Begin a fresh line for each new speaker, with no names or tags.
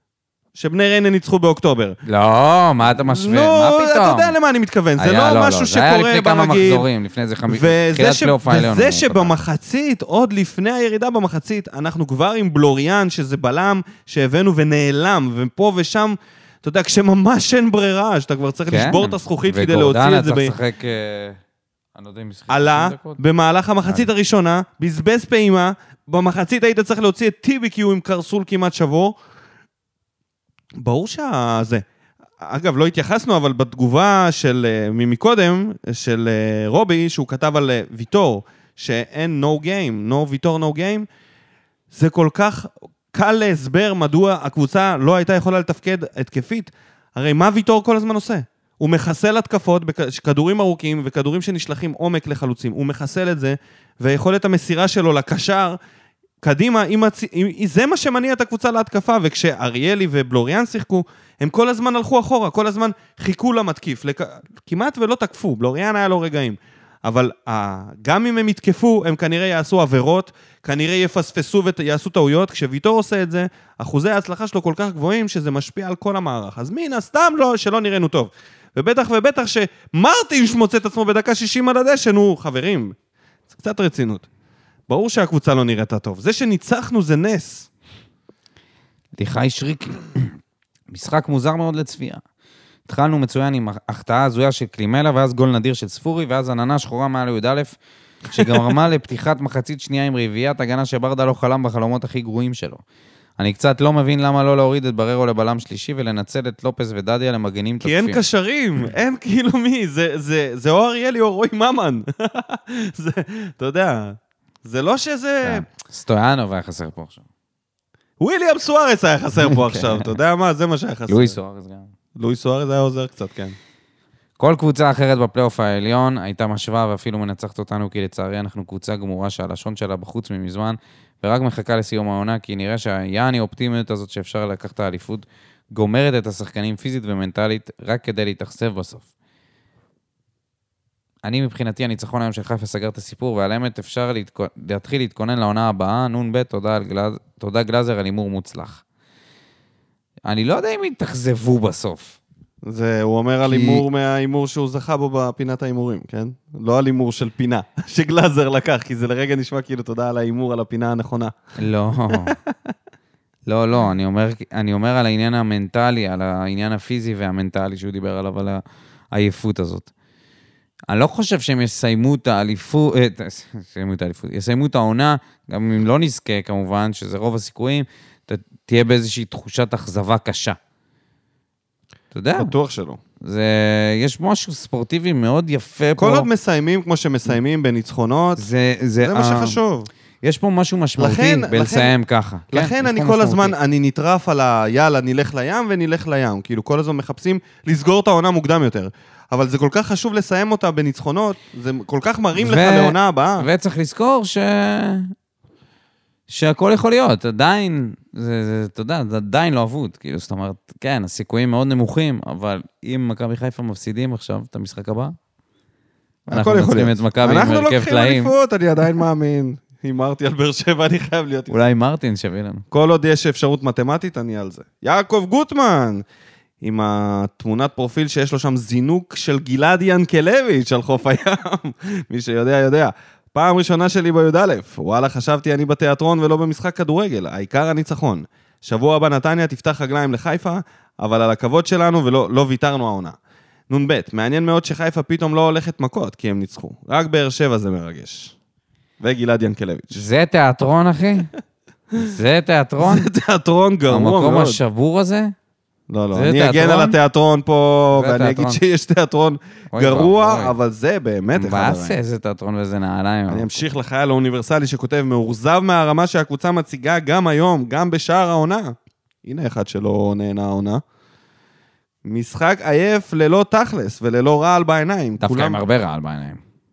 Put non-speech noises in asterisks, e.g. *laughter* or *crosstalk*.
שבני ריינה ניצחו באוקטובר.
לא, מה אתה משווה? מה
לא,
פתאום?
אתה יודע למה אני מתכוון, זה
היה-
לא משהו
זה היה
שקורה
לפני כמה
במגעיל.
מחזורים, לפני איזה חמישה,
וזה,
תחילת
ש...
פלייאוף העליון.
וזה
הוא
שבמחצית, עוד לפני הירידה במחצית, אנחנו כבר עם בלוריאן, שזה בלם שהבאנו ונעלם, ופה ושם, אתה יודע, כשממש אין ברירה, שאתה כבר צריך
פתח. כן.
לשבור את הזכוכית כדי להוציא את זה.
וגורדנה צריך
ב...
לשחק... אה, אני לא יודע אם ישחק
עלה
20 דקות.
במהלך המחצית הראשונה, בזבז פעימה, במחצית היית צריך להוציא את טיבי כי הוא עם קרסול כמעט שבור. ברור שזה. אגב, לא התייחסנו, אבל בתגובה של אה, ממקודם, של אה, רובי, שהוא כתב על אה, ויטור, שאין no game, no ויטור no game, זה כל כך קל להסבר מדוע הקבוצה לא הייתה יכולה לתפקד התקפית. הרי מה ויטור כל הזמן עושה? הוא מחסל התקפות, בכ- כדורים ארוכים וכדורים שנשלחים עומק לחלוצים. הוא מחסל את זה, ויכולת המסירה שלו לקשר, קדימה, עם הצ... עם... זה מה שמניע את הקבוצה להתקפה, וכשאריאלי ובלוריאן שיחקו, הם כל הזמן הלכו אחורה, כל הזמן חיכו למתקיף, לק... כמעט ולא תקפו, בלוריאן היה לו רגעים. אבל ה... גם אם הם יתקפו, הם כנראה יעשו עבירות, כנראה יפספסו ויעשו טעויות, כשוויטור עושה את זה, אחוזי ההצלחה שלו כל כך גבוהים, שזה משפיע על כל המערך. אז מן הסתם לא, שלא נראינו טוב. ובטח ובטח שמרטינש מוצא את עצמו בדקה 60 על הדשא, נו, חברים, זה קצת רצינות. ברור שהקבוצה לא נראתה טוב. זה שניצחנו זה נס.
ליחי שריקי. *clears throat* משחק מוזר מאוד לצפייה. התחלנו מצוין עם החטאה הזויה של קלימלה, ואז גול נדיר של ספורי, ואז עננה שחורה מעל י"א,
*laughs*
שגרמה לפתיחת מחצית שנייה עם רביעיית הגנה שברדה לא חלם בחלומות הכי גרועים שלו. אני קצת לא מבין למה לא להוריד את בררו לבלם שלישי ולנצל את לופס ודדיה למגנים
כי אין
תוקפים.
קשרים,
*laughs*
אין כאילו מי, זה- זה זה או אריאלי או רועי ממן. *laughs* זה, אתה יודע, זה לא שזה...
כן. סטויאנוב היה חסר פה עכשיו.
וויליאם סוארץ היה חסר
*laughs*
פה עכשיו, אתה יודע מה? זה מה שהיה חסר.
כן. לואי סוארז גם.
לואי סוארץ היה עוזר קצת, כן.
כל קבוצה אחרת בפלייאוף העליון הייתה משווה ואפילו מנצחת אותנו, כי לצערי אנחנו קבוצה גמורה שהלשון שלה בחוץ ממזמן, ורק מחכה לסיום העונה, כי נראה שהיעני אופטימיות הזאת שאפשר לקחת את האליפות, גומרת את השחקנים פיזית ומנטלית, רק כדי להתאכזב בסוף. אני מבחינתי, הניצחון היום של חיפה סגר את הסיפור, ועל האמת אפשר להתכו... להתחיל להתכונן לעונה הבאה. נ"ב, תודה, על גלז... תודה גלאזר על הימור מוצלח. אני לא יודע אם יתאכזבו בסוף.
זה, הוא אומר על
כי-
הימור מההימור שהוא זכה בו בפינת ההימורים, כן? לא על הימור של פינה, *laughs* שגלאזר לקח, כי זה לרגע נשמע כאילו תודה על ההימור על הפינה הנכונה.
לא. לא, לא, אני אומר, אני אומר על העניין המנטלי, על העניין הפיזי והמנטלי שהוא דיבר עליו, על העייפות הזאת. אני לא חושב שהם יסיימו את האליפות, אה, את- יסיימו את האליפות, יסיימו את העונה, גם אם לא נזכה כמובן, שזה רוב הסיכויים, אתה תהיה באיזושהי תחושת אכזבה קשה. אתה יודע,
בטוח
לא.
שלא.
זה, יש משהו ספורטיבי מאוד יפה פה.
כל עוד מסיימים כמו שמסיימים בניצחונות,
זה, זה,
זה מה
אה,
שחשוב.
יש פה משהו משמעותי
לכן- לכן-
בלסיים ככה. כן,
לכן
יש
אני
פה
כל
משמעותי.
הזמן, אני נטרף על ה... יאללה, נלך לים ונלך לים. כאילו, כל הזמן מחפשים לסגור את העונה מוקדם יותר. אבל זה כל כך חשוב לסיים אותה בניצחונות, זה כל כך מרים לך
ו-
לעונה הבאה.
וצריך לזכור ש... שהכל יכול להיות, עדיין, זה, זה, אתה יודע, זה עדיין לא אבוד, כאילו, זאת אומרת, כן, הסיכויים מאוד נמוכים, אבל אם מכבי חיפה מפסידים עכשיו את המשחק הבא, אנחנו
הכל יכול
מנצחים
להיות.
את מכבי עם
אנחנו
הרכב
לוקחים
טלאים,
אליפות, אני עדיין מאמין. הימרתי על באר שבע, אני חייב להיות... עם זה.
אולי מרטין שווה לנו.
כל עוד יש אפשרות מתמטית, אני על זה. יעקב גוטמן, עם התמונת פרופיל שיש לו שם זינוק של גלעד ינקלביץ' על חוף הים. *laughs* מי שיודע, יודע. פעם ראשונה שלי בי"א, וואלה, חשבתי אני בתיאטרון ולא במשחק כדורגל, העיקר הניצחון. שבוע הבא נתניה תפתח רגליים לחיפה, אבל על הכבוד שלנו ולא לא ויתרנו העונה. נ"ב, מעניין מאוד שחיפה פתאום לא הולכת מכות, כי הם ניצחו. רק באר שבע זה מרגש. וגלעד ינקלביץ'. *laughs*
זה תיאטרון, אחי? זה תיאטרון?
זה תיאטרון גרוע מאוד.
המקום השבור הזה?
לא, לא,
זה
אני
תיאטרון?
אגן על התיאטרון פה,
זה
ואני אגיד
תיאטרון.
שיש תיאטרון
אוי ואבוי.
גרוע, אבל זה באמת אחד
מבאס
הרעים.
איזה תיאטרון ואיזה נעליים.
אני אמשיך לחייל האוניברסלי שכותב, מאוכזב מהרמה שהקבוצה מציגה גם היום, גם בשער העונה. הנה אחד שלא נהנה העונה. משחק עייף ללא תכלס וללא רעל בעיניים.
דווקא
כולם-
עם הרבה רעל בעיניים.